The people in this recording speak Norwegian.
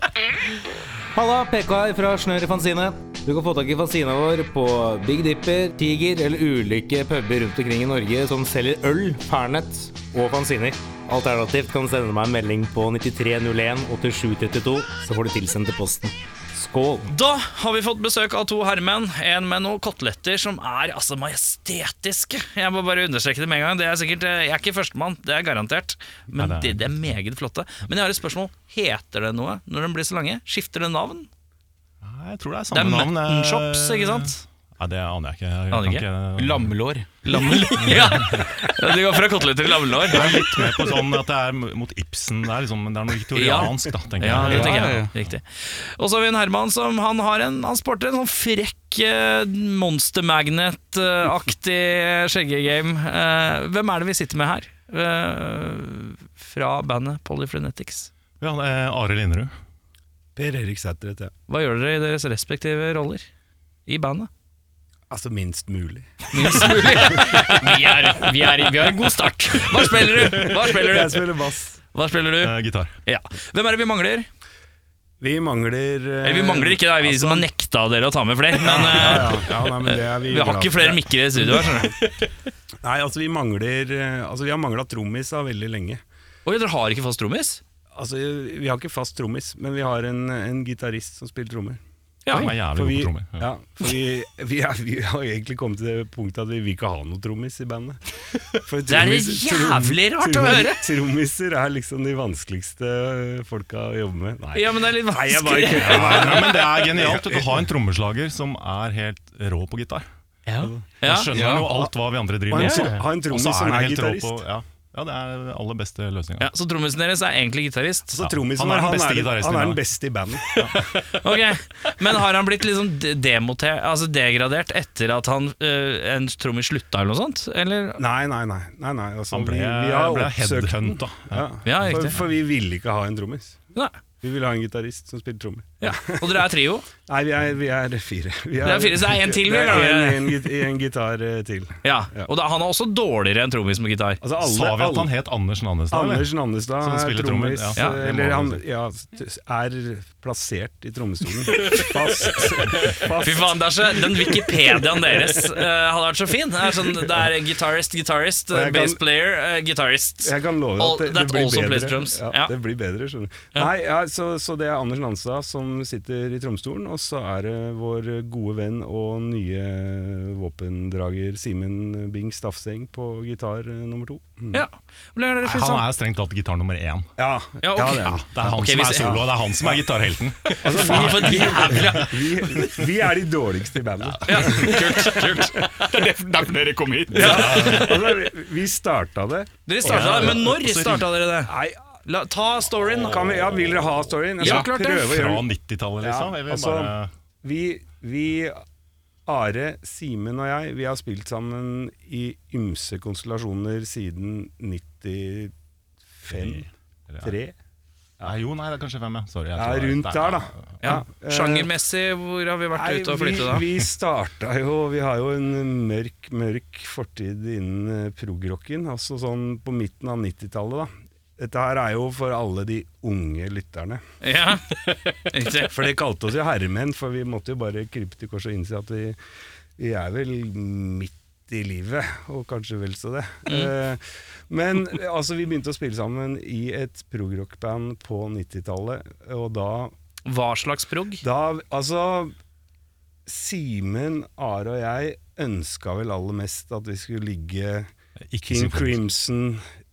Halla, PK her fra Snør i Fanzine. Du kan få tak i fanzina vår på Big Dipper, Tiger eller ulike puber rundt omkring i Norge som selger øl, Fernet og fanziner. Alternativt kan du sende meg en melding på 9301 8732, så får du tilsendt til posten. Skål! Da har vi fått besøk av to herremenn. En med noen koteletter som er altså majestetiske. Jeg må bare understreke det med en gang. Det er sikkert, eh, jeg er ikke førstemann, det er garantert. Men det, det er meget flotte. Men jeg har et spørsmål. Heter det noe når de blir så lange? Skifter det navn? Nei, jeg tror det er Det samme er navn. jeg- Mutton-shops, ikke sant? Nei, det aner jeg ikke. Jeg Aner kan ikke. Lammelår. Lammelår. ja. Det går fra koteletter til lammelår. Jeg er litt med på sånn at det er mot Ibsen. Det er, liksom, det er noe viktoriansk, da, tenker Ja, det jeg. tenker Ja, jeg. Riktig. Og så har vi en Herman som han har en Han sporter en sånn frekk eh, Monster Magnet-aktig skjeggegame. Eh, hvem er det vi sitter med her? Eh, fra bandet Polyphrenetics. Ja, det er Are Linderud. Per Erik Sæter heter jeg. Hva gjør dere i deres respektive roller i bandet? Altså minst mulig. Vi, er, vi, er, vi har en god start. Hva spiller du? Hva spiller Jeg du? spiller bass. Hva spiller du? Eh, gitar. Ja. Hvem er det vi mangler? Vi mangler eh, Eller vi mangler ikke, det er vi som har nekta dere å ta med flere. Men Ja, eh, ja. ja nei, men det er vi, vi har glad ikke for. flere mikker i studio her. skjønner du. Nei, altså vi mangler eh, Altså vi har mangla trommis da veldig lenge. Oi, dere har ikke fast trommis? Altså Vi har ikke fast trommis, men vi har en, en gitarist som spiller trommer. Ja. Jeg er jævlig For god vi, på trommer. Ja. ja, for vi, vi, er, vi har egentlig kommet til det punktet at vi vil ikke ha noe trommis i bandet. For Det er trommis- jævlig trom- rart å trom- høre! Trommiser er liksom de vanskeligste folka å jobbe med. Nei, Ja, men det er litt Nei jeg bare vanskelig. kødder. Nei, nei, men det er genialt. Du har en trommeslager som er helt rå på gitar. Ja. Han skjønner jo alt hva vi andre driver Ha en, med. tro- ha Og en så trommis er som han er helt rå på gitarist. ja. ja, det er den aller beste løsninga. Ja, så trommisen deres er egentlig gitarist. Så trommis, Han er den han, beste er, gitaristen han i bandet. er den beste i bandet. Ok, Men har han blitt liksom de- demoter, altså degradert etter at han, eh, en trommis slutta, eller noe sånt? Eller? Nei, nei, nei. nei, nei altså, Han ble, vi, vi har ble oppsøkt den. headhunta. Ja. Ja, for, riktig. for vi ville ikke ha en trommis. Nei. Vi ville ha en gitarist som spiller trommer. Ja. Og dere er trio? Nei, vi er, vi er fire. Vi Dere er fire, så det er en til, Det er vi, eller? en, en, git- en gitar eh, til. Ja. Og da, han er også dårligere enn trommis med gitar. Altså, alle, Sa vi at han alle- het Anders Nannestad? eller? Anders Nannestad Som er spiller trommer, ja. trommis. eh, Ja, det må Eller han man si. ja, t- er plassert i trommestolen. Fast. Fy fast. faen, det er så, Den Wikipediaen deres eh, hadde vært så fin. Det er, sånn, det er gitarist, gitarist, Og jeg kan- bass player, eh, gitarist. Jeg kan love All- at det, det that blir also plays bedre. drums. Ja, Ja. Det blir bedre, skjønner du. Nei, ja, så, så det er Anders Nanstad som sitter i trommestolen, og så er det vår gode venn og nye våpendrager Simen Bing Stafseng på gitar eh, nummer to. Mm. Ja. Hvordan er dere Nei, fylt han sammen? er strengt tatt gitar nummer én. Ja, Ja, ok. det er han. Det er han Ok, som hvis- er solo, og det er han som er gitarhelten. Altså, Faen, for et jævla Vi, vi er de dårligste i bandet. Derfor dere kom hit. Altså, vi- vi starta det. Dere starta det, men når Altså, starta dere det? Nei, La, ta storyen. kan vi, ja, vil dere ha storyen? Jeg Ja, skal klart det. prøve å Fra gjøre den 90-tallet, Ja, liksom. Jeg vil altså, bare- Vi, vi Are, Simen og jeg, vi har spilt sammen i ymse konstellasjoner siden 95 Eller, ja. 3 Nei, jo, nei, det er kanskje fem, ja. Sorry. jeg Ja, tror det er- rundt det er- der, da. Ja. eh, Sjangermessig, hvor har vi vært Nei, ute og vi, flyttet da? vi starta jo Vi har jo en mørk, mørk fortid innen eh, prog-rocken. Altså sånn på midten av 90-tallet, da. Dette her er jo for alle de unge lytterne. Ja, riktig. For de kalte oss jo herremenn, for vi måtte jo bare krype til korset og innse at vi, vi er vel midt i livet, og kanskje vel så det. Eh, Men altså, vi begynte å spille sammen i et progrockband på 90-tallet, og da, Hva slags prog? da Altså, Simen, Are og jeg ønska vel aller mest at vi skulle ligge Ikke King symfonisk. Crimson